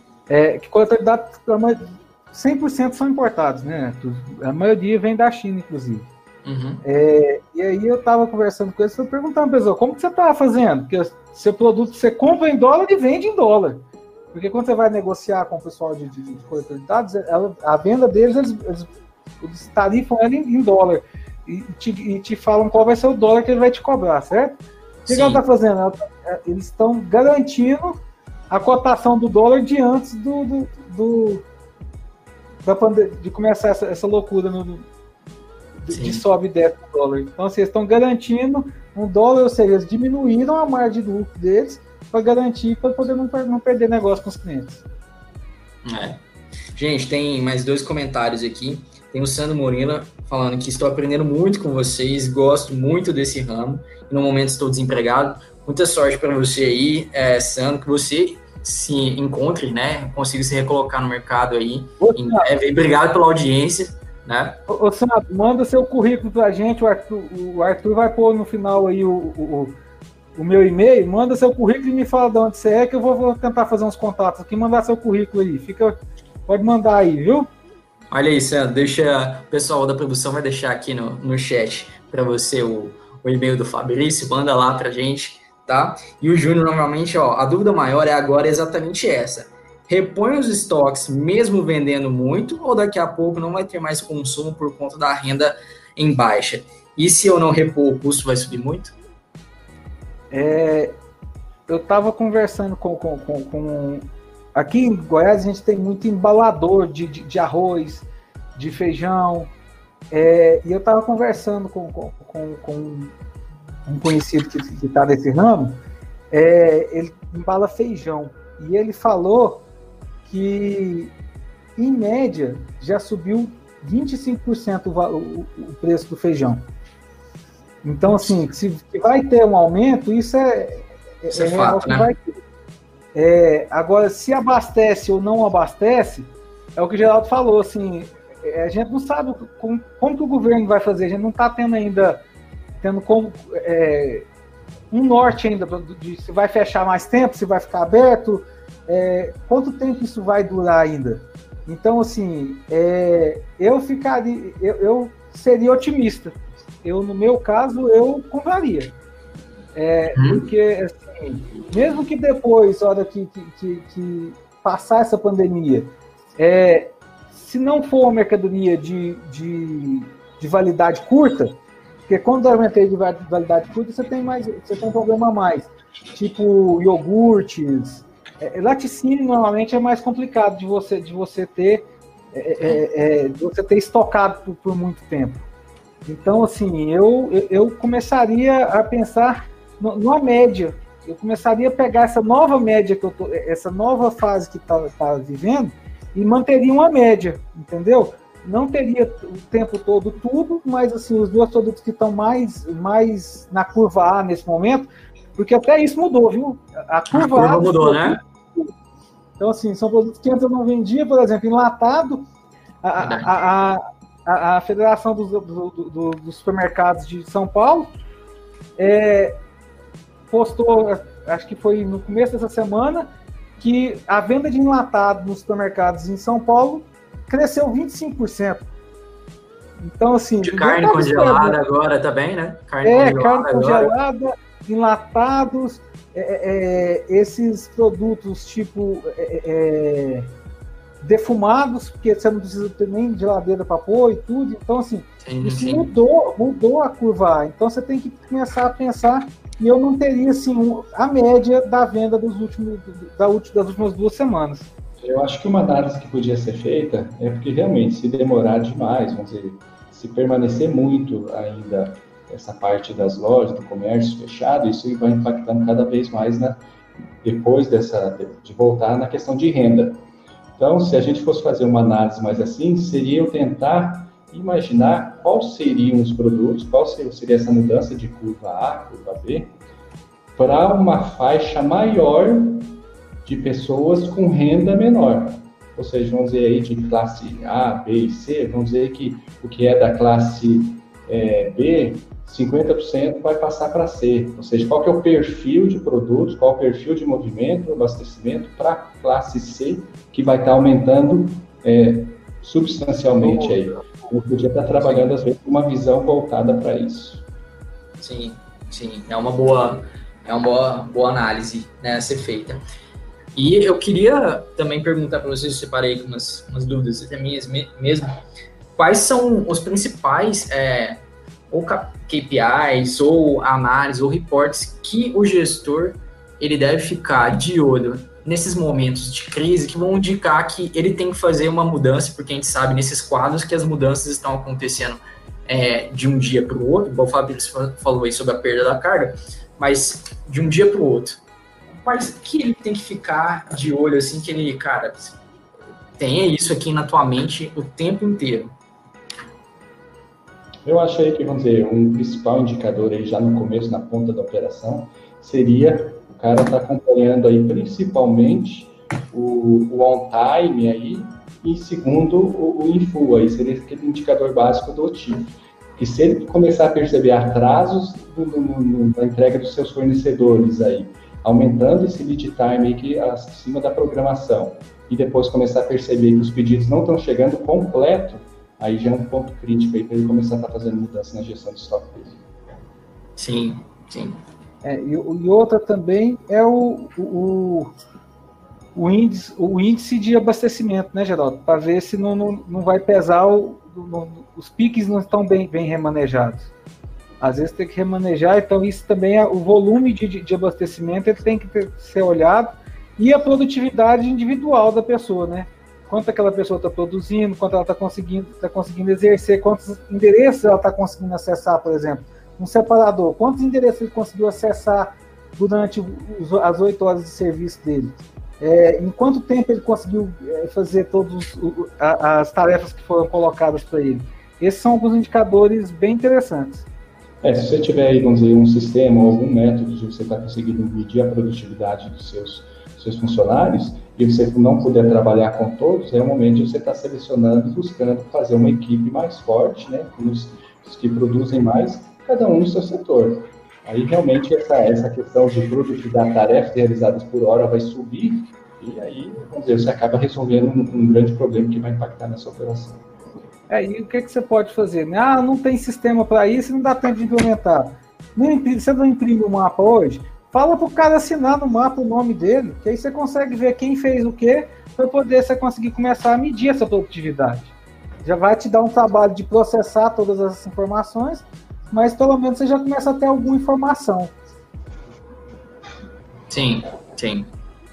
é, que coletor de dados 100% são importados, né? A maioria vem da China, inclusive. Uhum. É, e aí eu estava conversando com ele, eu perguntando, pessoal, como que você está fazendo? Porque seu produto você compra em dólar e vende em dólar. Porque quando você vai negociar com o pessoal de, de, de coletor de dados, ela, a venda deles, eles, eles, eles tarifam ela em, em dólar. E te, e te falam qual vai ser o dólar que ele vai te cobrar, certo? O que ela está fazendo? Tá, é, eles estão garantindo a cotação do dólar de antes do, do, do da de começar essa, essa loucura no, de, de sobe e desce do dólar. Então, assim, eles estão garantindo um dólar, ou seja, eles diminuíram a margem de lucro deles para garantir, para poder não, não perder negócio com os clientes. É. Gente, tem mais dois comentários aqui. Tem o Sandro Morina falando que estou aprendendo muito com vocês, gosto muito desse ramo no momento estou desempregado. Muita sorte para você aí, é, Sandro, que você se encontre, né? Consiga se recolocar no mercado aí em breve. Obrigado pela audiência. Né? Ô, ô Santo, manda seu currículo pra gente, o Arthur, o Arthur vai pôr no final aí o, o, o meu e-mail, manda seu currículo e me fala de onde você é, que eu vou, vou tentar fazer uns contatos aqui, mandar seu currículo aí. Fica, pode mandar aí, viu? Olha aí, Sandro, deixa o pessoal da produção vai deixar aqui no, no chat para você o, o e-mail do Fabrício, manda lá pra gente, tá? E o Júnior, normalmente, ó, a dúvida maior é agora exatamente essa. Repõe os estoques mesmo vendendo muito ou daqui a pouco não vai ter mais consumo por conta da renda em baixa? E se eu não repor, o custo vai subir muito? É, eu estava conversando com, com, com, com, Aqui em Goiás a gente tem muito embalador de, de, de arroz, de feijão. É, e eu estava conversando com, com, com, com, um conhecido que está nesse ramo. É, ele embala feijão. E ele falou que, em média, já subiu 25% o, o, o preço do feijão. Então, assim, se vai ter um aumento, isso é, isso é, é fato, que né? vai ter. É, agora, se abastece ou não abastece, é o que o Geraldo falou, assim, é, a gente não sabe como, como que o governo vai fazer, a gente não está tendo ainda, tendo como, é, um norte ainda, de se vai fechar mais tempo, se vai ficar aberto, é, quanto tempo isso vai durar ainda. Então, assim, é, eu ficaria, eu, eu seria otimista, eu, no meu caso, eu compraria. É, hum. Porque, assim, mesmo que depois, hora que, que, que passar essa pandemia, é, se não for uma mercadoria de, de, de validade curta, porque quando eu aumentei de validade curta, você tem mais, você tem um problema a mais. Tipo iogurtes, é, laticínio normalmente é mais complicado de você, de você ter, é, é, é de você ter estocado por, por muito tempo. Então, assim, eu, eu começaria a pensar numa média. Eu começaria a pegar essa nova média que eu tô, essa nova fase que está tá vivendo e manteria uma média, entendeu? Não teria o tempo todo tudo, mas assim, os dois produtos que estão mais, mais na curva A nesse momento, porque até isso mudou, viu? A curva, a curva A mudou, né? Então, assim, são produtos que antes eu não vendia, por exemplo, enlatado. A, a, a, a, a Federação dos, do, do, dos Supermercados de São Paulo é, postou, acho que foi no começo dessa semana, que a venda de enlatado nos supermercados em São Paulo cresceu 25%. Então, assim. De carne congelada agora também, né? Carne é, congelada carne congelada, enlatados, é, é, é, esses produtos tipo. É, é defumados, porque você não precisa ter nem geladeira para pôr e tudo. Então, assim, sim, isso sim. mudou, mudou a curva. Então, você tem que começar a pensar e eu não teria, assim, a média da venda dos últimos, da, das últimas duas semanas. Eu acho que uma análise que podia ser feita é porque realmente, se demorar demais, vamos dizer, se permanecer muito ainda essa parte das lojas, do comércio fechado, isso vai impactando cada vez mais na, depois dessa, de voltar na questão de renda. Então, se a gente fosse fazer uma análise mais assim, seria eu tentar imaginar quais seriam os produtos, qual seria essa mudança de curva A, curva B, para uma faixa maior de pessoas com renda menor. Ou seja, vamos dizer aí de classe A, B e C, vamos dizer que o que é da classe é, B 50% vai passar para C. Ou seja, qual que é o perfil de produtos, qual é o perfil de movimento, abastecimento para a classe C, que vai estar tá aumentando é, substancialmente aí. Eu podia estar tá trabalhando, às vezes, com uma visão voltada para isso. Sim, sim. É uma boa, é uma boa, boa análise né, a ser feita. E eu queria também perguntar para vocês, eu separei umas, umas dúvidas até mesmo, mesmo. Quais são os principais é, ou KPIs, ou análise, ou reportes que o gestor ele deve ficar de olho nesses momentos de crise que vão indicar que ele tem que fazer uma mudança, porque a gente sabe nesses quadros que as mudanças estão acontecendo é, de um dia para o outro, igual o Fabrício falou aí sobre a perda da carga, mas de um dia para o outro. Mas que ele tem que ficar de olho assim, que ele, cara, tenha isso aqui na tua mente o tempo inteiro. Eu achei que, vamos dizer, um principal indicador aí já no começo, na ponta da operação, seria cara está acompanhando aí principalmente o, o on-time aí, e segundo, o, o aí, seria aquele indicador básico do OTIF. Que se ele começar a perceber atrasos no, no, no, na entrega dos seus fornecedores aí, aumentando esse lead time aí que acima da programação, e depois começar a perceber que os pedidos não estão chegando completo, aí já é um ponto crítico aí para ele começar a estar tá fazendo mudança na gestão de estoque dele. Sim, sim. É, e, e, outra também é o, o, o, índice, o índice de abastecimento, né, Geraldo? Para ver se não, não, não vai pesar, o, no, os piques não estão bem, bem remanejados. Às vezes tem que remanejar, então isso também é o volume de, de, abastecimento ele tem que ter, ser olhado e a produtividade individual da pessoa, né? Quanto aquela pessoa está produzindo, quanto ela está conseguindo, tá conseguindo exercer, quantos endereços ela está conseguindo acessar, por exemplo um separador, quantos endereços ele conseguiu acessar durante os, as oito horas de serviço dele? É, em quanto tempo ele conseguiu é, fazer todas as tarefas que foram colocadas para ele? Esses são alguns indicadores bem interessantes. É, se você tiver aí, vamos dizer, um sistema ou algum método de você estar tá conseguindo medir a produtividade dos seus, seus funcionários e você não puder trabalhar com todos, é o momento de você estar tá selecionando e buscando fazer uma equipe mais forte, né, com os, os que produzem mais, cada um no seu setor. Aí realmente essa, essa questão de produtividade, tarefas realizadas por hora vai subir e aí, vamos dizer, você acaba resolvendo um, um grande problema que vai impactar nessa operação. É, e o que, que você pode fazer? Né? Ah, não tem sistema para isso, não dá tempo de implementar. Não imprime, você não imprime o mapa hoje? Fala para o cara assinar no mapa o nome dele, que aí você consegue ver quem fez o quê, para poder você conseguir começar a medir essa produtividade. Já vai te dar um trabalho de processar todas essas informações mas pelo menos você já começa a ter alguma informação. Sim, sim.